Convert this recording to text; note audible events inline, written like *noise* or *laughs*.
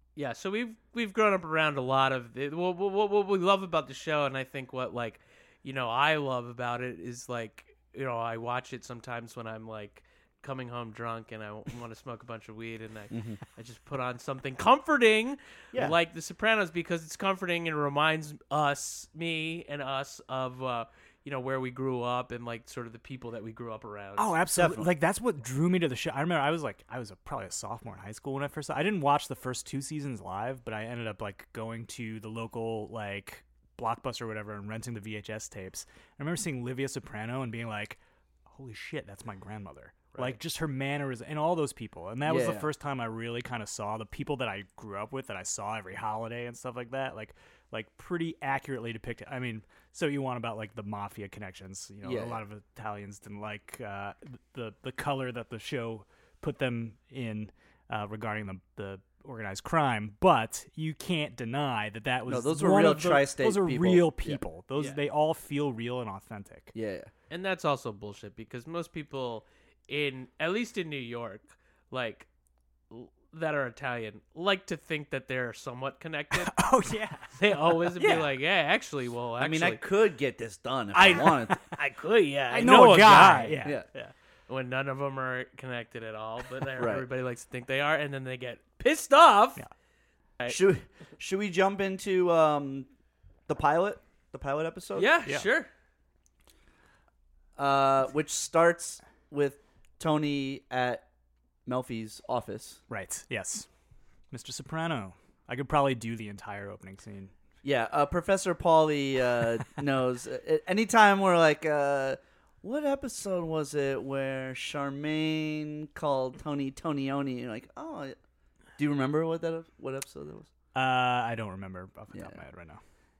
Yeah, so we've we've grown up around a lot of the, what, what, what we love about the show, and I think what like you know I love about it is like you know I watch it sometimes when I'm like coming home drunk and I *laughs* want to smoke a bunch of weed, and I I just put on something comforting, Yeah. like The Sopranos, because it's comforting and reminds us, me and us of uh, you know where we grew up and like sort of the people that we grew up around. Oh, absolutely. Definitely. Like that's what drew me to the show. I remember I was like I was a, probably a sophomore in high school when I first saw. I didn't watch the first two seasons live, but I ended up like going to the local like blockbuster or whatever and renting the VHS tapes. I remember seeing Livia Soprano and being like, "Holy shit, that's my grandmother." Like just her mannerism and all those people. And that was the Yeah. first time I really kind of saw the people that I grew up with that I saw every holiday and stuff like that. Like like pretty accurately depicted. I mean, so you want about like the mafia connections, you know, a Yeah. lot of Italians didn't like uh, the the color that the show put them in uh, regarding the the organized crime, but you can't deny that that was No, those were one real of the- tri-state Those are people. real Yeah. people. Those Yeah. they all feel real and authentic. Yeah. And that's also bullshit because most people in at least in New York, like l- that are Italian, like to think that they're somewhat connected. *laughs* Oh yeah, they always be Yeah. like, "Yeah, actually, well, I actually, mean, I could get this done if I, wanted. I could, yeah, *laughs* I know, a guy. Yeah. Yeah. yeah." When none of them are connected at all, but they- Right. everybody likes to think they are, and then they get pissed off. Yeah. Right. Should should we jump into um the pilot? The pilot episode? Yeah, Yeah. sure. Uh, which starts with Tony at Melfi's office. right. Yes, Mr. Soprano. I could probably do the entire opening scene. Yeah, uh, Professor Pauly *laughs* uh, knows. Uh, anytime we're like, uh, what episode was it where Charmaine called Tony Tonyoni? And you're like, oh, I- do you remember what that what episode that was? Uh, I don't remember off the top of Yeah. my head right now.